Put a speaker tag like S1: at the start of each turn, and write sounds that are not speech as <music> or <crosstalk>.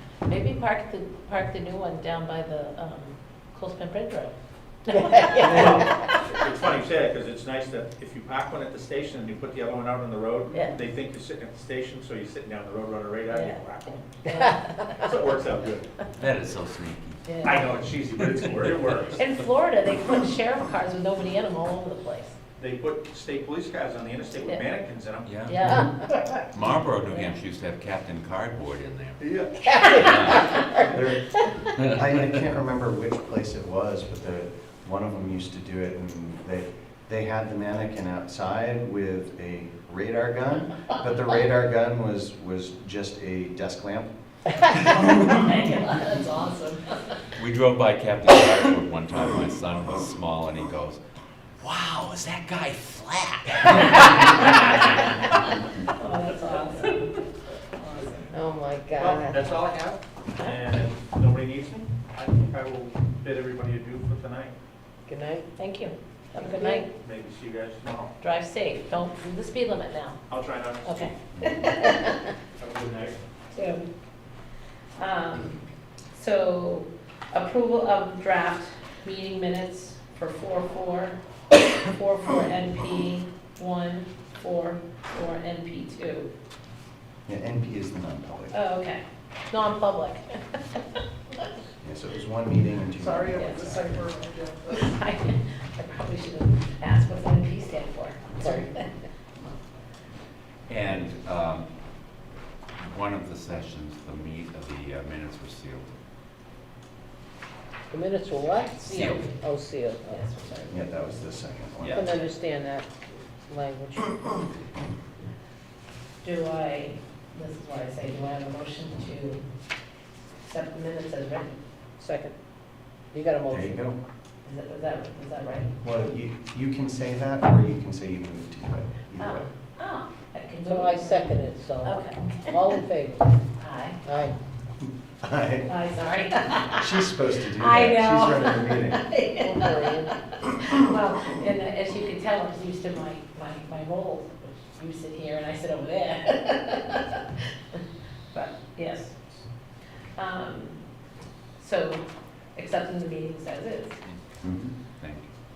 S1: maybe park the, park the new one down by the, um, Coolspin Bridge
S2: <laughs>
S1: Road.
S2: It's funny you say that, because it's nice that if you park one at the station and you put the other one out on the road,
S1: Yeah.
S2: they think you're sitting at the station, so you're sitting down the road on a radar, and you
S1: Yeah.
S2: whack 'em. So it works out good.
S3: That is so sneaky.
S1: Yeah.
S2: I know it's cheesy, but it's, it works.
S1: In Florida, they put sheriff cars with nobody in them all over the place.
S2: They put state police cars on the interstate with
S1: Yeah.
S2: mannequins in them.
S3: Yeah.
S1: Yeah,
S2: <laughs>
S3: Marlboro, New Hampshire used to have Captain Cardboard in there.
S2: Yeah.
S4: <laughs>
S5: There- I, I can't remember which place it was, but the, one of them used to do it, and they, they had the mannequin outside with a radar gun, but the radar gun was, was just a desk lamp.
S1: that's awesome.
S3: We drove by Captain Cardboard one time, my son was small, and he goes, wow, is that guy flat?
S1: Oh, that's awesome. Awesome.
S4: Oh, my
S2: Well,
S4: God.
S2: that's all I have, and if nobody needs me, I think I will bid everybody adieu for tonight.
S4: Good night.
S1: Thank you. Have a good night.
S2: Maybe see you guys tomorrow.
S1: Drive safe. Don't do the speed limit now.
S2: I'll try not to.
S1: Okay.
S2: Have a good night.
S1: Two. Um, So approval of draft meeting minutes for four four, four four NP one, four four NP two.
S5: Yeah, NP is the non-public.
S1: Oh, okay. Non-public.
S5: Yeah, so it was one meeting and two.
S1: Sorry, I
S5: meetings.
S1: was sorry I <laughs> I probably should have asked what NP stand for. Sorry.
S3: <laughs> And um, one of the sessions, the meat of the uh, minutes were sealed.
S4: The minutes were what?
S1: Sealed.
S4: Oh, sealed. Oh.
S1: Yes, I'm sorry.
S5: Yeah, that was the second one.
S3: Yeah.
S4: Couldn't understand that language.
S1: Do I, this is why I say, do I have a motion to accept the minutes as written?
S4: Second. You got a
S5: There you
S4: motion?
S5: go.
S1: Is that, is that, is that right?
S5: Well, you, you can say that, or you can say you moved to it, either way.
S1: Oh, I can do
S4: So I second it, so.
S1: Okay.
S4: All in favor?
S1: Aye.
S4: Aye.
S5: Hi.
S1: Aye, sorry.
S5: <laughs> She's supposed to do that.
S1: Oh. I know.
S5: She's running the
S1: <laughs>
S5: meeting.
S4: Don't worry, Ann.
S1: Well, and as you can tell, I'm used to my, my, my roles, which you sit here and I sit over there. <laughs> But, yes. Um, So, accepting the meetings as is.
S5: Mhm.
S3: Thank you.